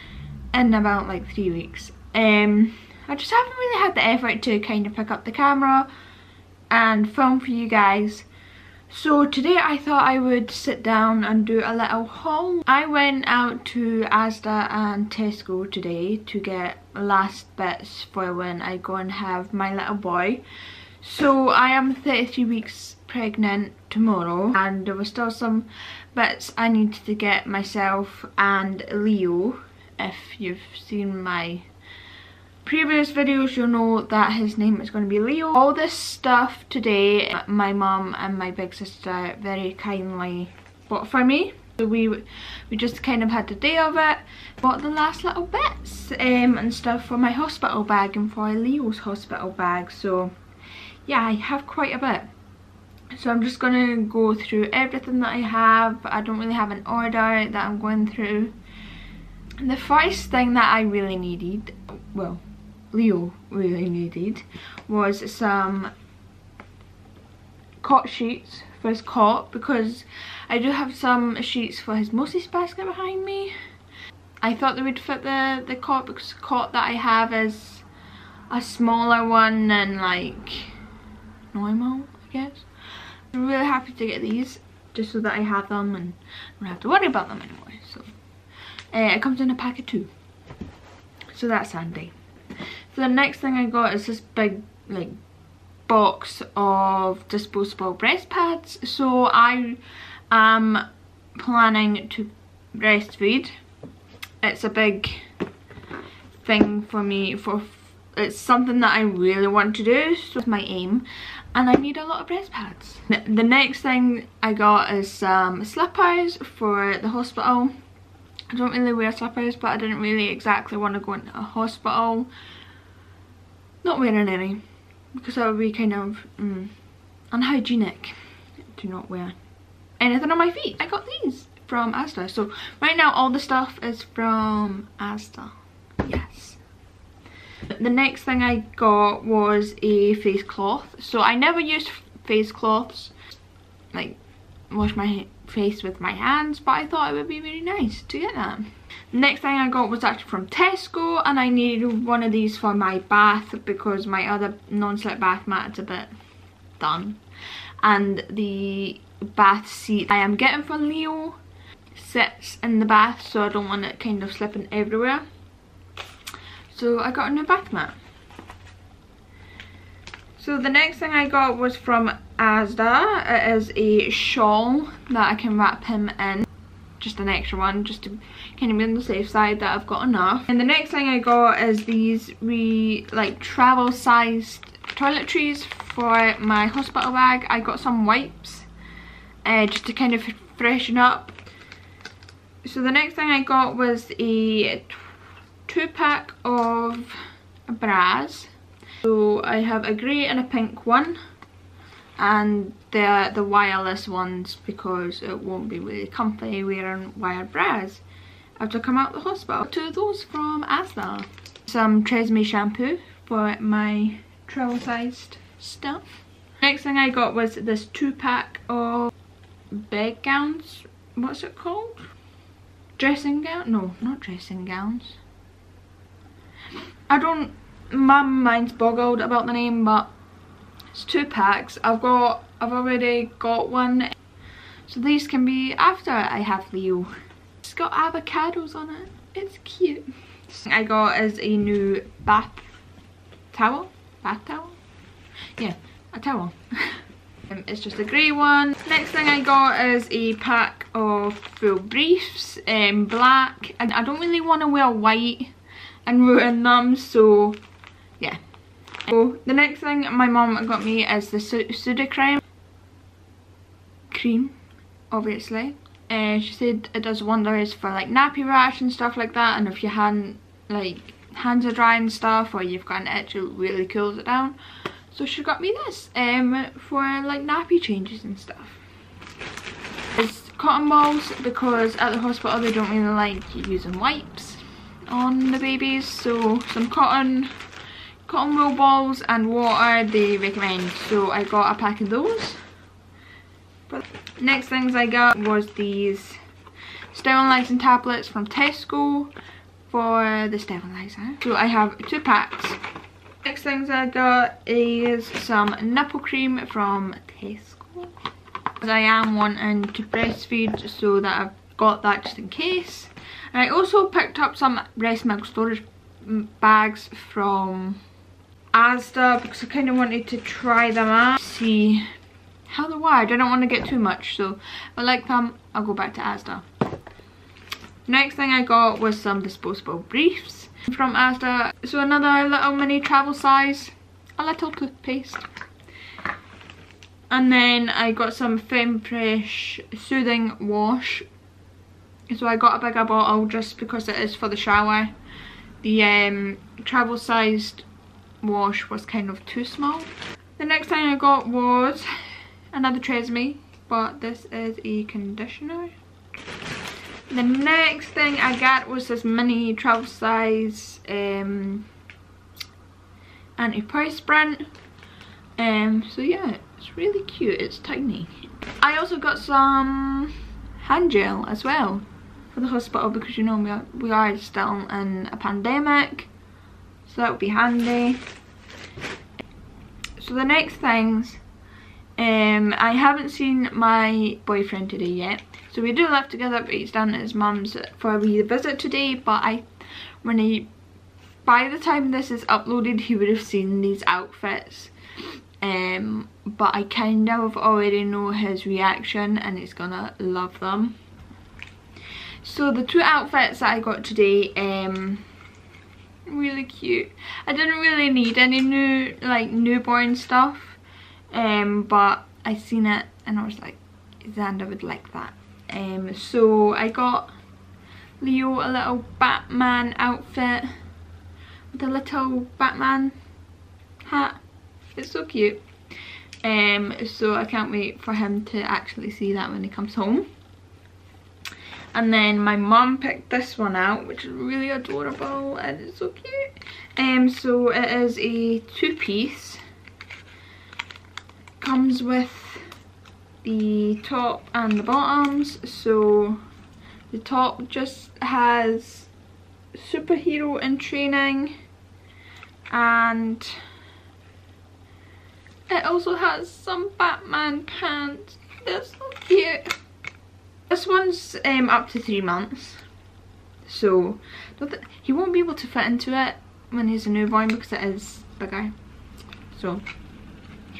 in about like three weeks. Um, I just haven't really had the effort to kind of pick up the camera and film for you guys. So today I thought I would sit down and do a little haul. I went out to Asda and Tesco today to get last bits for when I go and have my little boy. So I am 33 weeks pregnant tomorrow and there were still some bits I needed to get myself and Leo if you've seen my previous videos you'll know that his name is going to be Leo. All this stuff today my mum and my big sister very kindly bought for me. So we we just kind of had the day of it. Bought the last little bits um, and stuff for my hospital bag and for Leo's hospital bag. So yeah, I have quite a bit. So I'm just going to go through everything that I have. I don't really have an order that I'm going through. The first thing that I really needed, well, Leo really needed was some cot sheets for his cot because I do have some sheets for his Moses basket behind me. I thought they would fit the, the cot because the cot that I have is a smaller one than like normal, I guess. I'm really happy to get these just so that I have them and don't have to worry about them anymore. So uh, it comes in a pack of two. So that's handy. So the next thing I got is this big like box of disposable breast pads. So I am planning to breastfeed. It's a big thing for me for it's something that I really want to do so it's my aim and I need a lot of breast pads. The next thing I got is some slippers for the hospital. I don't really wear slippers but I didn't really exactly want to go into a hospital not wearing any because that would be kind of mm, unhygienic Do not wear anything on my feet. I got these from Asda. So right now all the stuff is from Asda. Yes. The next thing I got was a face cloth. So I never used face cloths. Like wash my face with my hands but I thought it would be really nice to get that. Next thing I got was actually from Tesco and I needed one of these for my bath because my other non-slip bath mat's a bit done. And the bath seat I am getting for Leo sits in the bath so I don't want it kind of slipping everywhere. So I got a new bath mat. So the next thing I got was from Asda. It is a shawl that I can wrap him in. Just an extra one, just to kind of be on the safe side that I've got enough. And the next thing I got is these re like travel sized toiletries for my hospital bag. I got some wipes uh, just to kind of freshen up. So the next thing I got was a two pack of bras so I have a grey and a pink one and the the wireless ones because it won't be really comfy wearing wired bras after I come out of the hospital. Two of those from Asda. Some Tresemme shampoo for my travel sized stuff. Next thing I got was this two pack of bed gowns. What's it called? Dressing gown? No, not dressing gowns. I don't my mind's boggled about the name but it's two packs. I've got i've already got one. So these can be after i have leo. It's got avocados on it. It's cute. I got is a new bath towel. Bath towel? Yeah a towel. Um, it's just a grey one. Next thing i got is a pack of full briefs in um, black. And i don't really want to wear white and ruin them so yeah. So the next thing my mom got me is the Sudocrem cream, obviously. Uh, she said it does wonders for like nappy rash and stuff like that and if your hand like hands are dry and stuff or you've got an itch it really cools it down. So she got me this um, for like nappy changes and stuff. It's cotton balls because at the hospital they don't really like using wipes on the babies so some cotton cotton wool balls and water they recommend. So I got a pack of those. But next things I got was these sterilizing tablets from Tesco for the sterilizer. So I have two packs. Next things I got is some nipple cream from Tesco. I am wanting to breastfeed so that I've got that just in case. And I also picked up some breast milk storage bags from Asda because I kind of wanted to try them out. See how they're wired. I don't want to get too much so I like them I'll go back to Asda. Next thing I got was some disposable briefs from Asda. So another little mini travel size, a little toothpaste. And then I got some Femfresh Soothing Wash. So I got a bigger bottle just because it is for the shower. The um, travel sized wash was kind of too small. The next thing I got was another Tresemme, but this is a conditioner. The next thing I got was this mini travel size um, antiperspirant. Um, so yeah, it's really cute, it's tiny. I also got some hand gel as well for the hospital because you know we are, we are still in a pandemic. So that would be handy. So the next things, um, I haven't seen my boyfriend today yet. So we do live together, but he's down at his mum's for a wee visit today. But I, when he, by the time this is uploaded, he would have seen these outfits. Um, but I kind of already know his reaction and he's gonna love them. So the two outfits that I got today, um, really cute. I didn't really need any new, like, newborn stuff. Um, but I seen it and I was like, Xander would like that. Um, so I got Leo a little Batman outfit with a little Batman hat. It's so cute. Um, so I can't wait for him to actually see that when he comes home. And then my mum picked this one out, which is really adorable and it's so cute. Um, so it is a two-piece. Comes with the top and the bottoms so the top just has superhero in training and it also has some Batman pants they're so cute this one's um, up to three months so he won't be able to fit into it when he's a newborn because it is bigger so